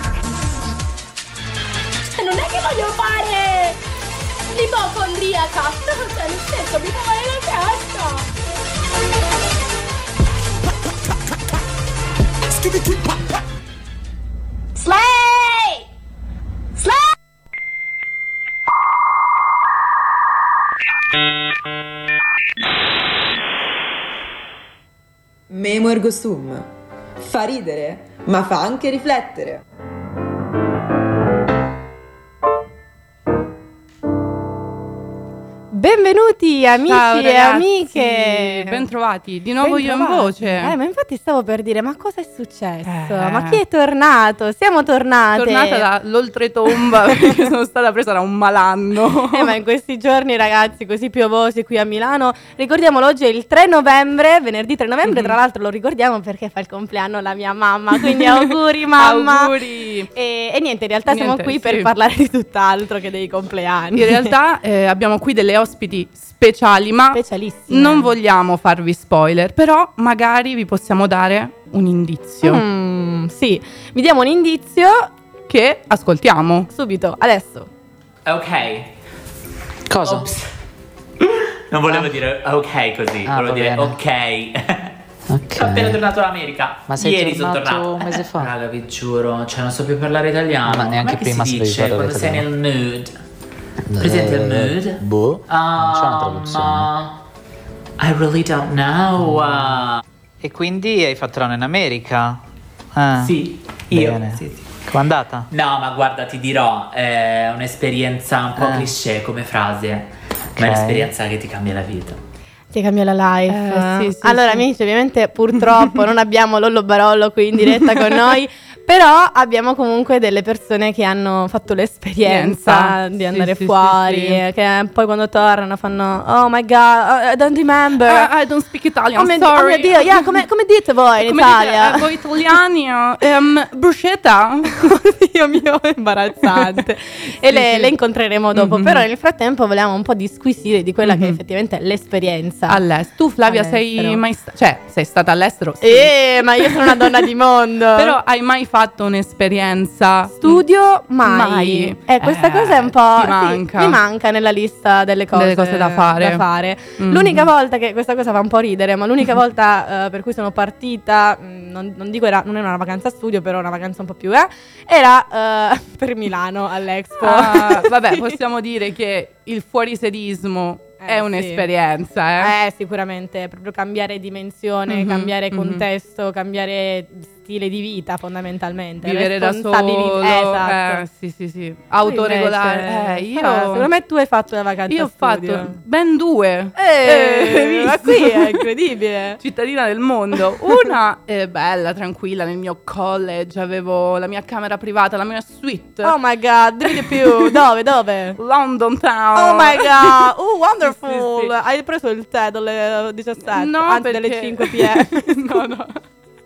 Non è che voglio fare l'ipocondriaca, no, cioè, nel senso, mi fa male la testa. Slay! Memo ergo sum. Fa ridere, ma fa anche riflettere. Amici Ciao, e amiche. Bentrovati, di nuovo io in Bentrovati. voce. Eh, ma infatti stavo per dire, ma cosa è successo? Eh. Ma chi è tornato? Siamo tornate. Tornata dall'oltretomba perché sono stata presa da un malanno. Eh, ma in questi giorni, ragazzi, così piovosi qui a Milano, ricordiamolo, oggi è il 3 novembre, venerdì 3 novembre, Mhm. tra l'altro lo ricordiamo perché fa il compleanno la mia mamma, quindi auguri mamma. Auguri. E, e niente, in realtà siamo Niente, qui sì. per parlare di tutt'altro che dei compleanni. In realtà eh, abbiamo qui delle ospiti speciali, ma specialissime. non vogliamo farvi spoiler, però magari vi possiamo dare un indizio Mm, sì, vi diamo un indizio che ascoltiamo. subito, adesso. Ok. Cosa? Ops. Non volevo dire ok così, Ah, volevo dire bene. ok. Ok. Sono appena tornato dall'America. Ma sei Ieri sono tornato tornato un mese fa? Raga, vi giuro, cioè non so più parlare italiano. Ma neanche Com'è che prima si dice quando sei nel italiano. mood. Presente il mood? Boh, non c'è una Um, traduzione. I really don't know. uh, E quindi hai fatto l'anno in America? Ah, sì, io. Bene. Sì, sì. Com'è andata? No, ma guarda, ti dirò, è un'esperienza un po' Eh. cliché come frase, ma Ok. è un'esperienza che ti cambia la vita. Ti cambia la life. Eh, sì, sì, allora, sì. amici, ovviamente purtroppo non abbiamo Lollo Barollo qui in diretta con noi. Però abbiamo comunque delle persone che hanno fatto l'esperienza Esperienza. di andare sì, fuori, sì, sì. che poi quando tornano fanno Oh my god, I don't remember. Eh, I don't speak Italian, oh, mio, oh mio Dio, yeah, come, come dite voi in Come Italia? dite, eh, voi italiani, eh, ehm, bruschetta? Dio mio, è imbarazzante. e le, le incontreremo dopo. Mhm. Però nel frattempo volevamo un po' disquisire di quella che Mhm. effettivamente è l'esperienza. All'estero. Tu, Flavia, All'estero. sei mai stata? Cioè, sei stata all'estero? Sì. Eh, ma io sono una donna di mondo. Però hai mai fatto un'esperienza? Studio mai. Mai. Eh, questa Eh, cosa è un po'. ti sì, manca. mi manca nella lista delle cose, Delle cose da fare. Mhm. L'unica volta che questa cosa fa un po' ridere, ma l'unica volta eh, per cui sono partita, mh, non, non dico era, non era una vacanza studio, però una vacanza un po' più, eh, era eh, per Milano all'Expo. Ah, vabbè, Sì. possiamo dire che il fuorisedismo Eh, è sì. un'esperienza, eh? Eh, sicuramente, proprio cambiare dimensione, Mhm, cambiare mhm. contesto, cambiare stile di vita fondamentalmente. Vivere da solo, Esatto. eh, sì, sì, sì. Autoregolare. Eh, io, Però, secondo me tu hai fatto la vacanza io ho studio. fatto ben due. Eh, ma visto? qui è incredibile. Cittadina del mondo. Una è bella, tranquilla, nel mio college avevo la mia camera privata, la mia suite. Oh my god, dimmi di più. Dove, dove? London Town. Oh my god, oh wonderful. Sì, sì, sì. Hai preso il tè dalle 17, No, anzi perché... dalle 5 pm. no, no.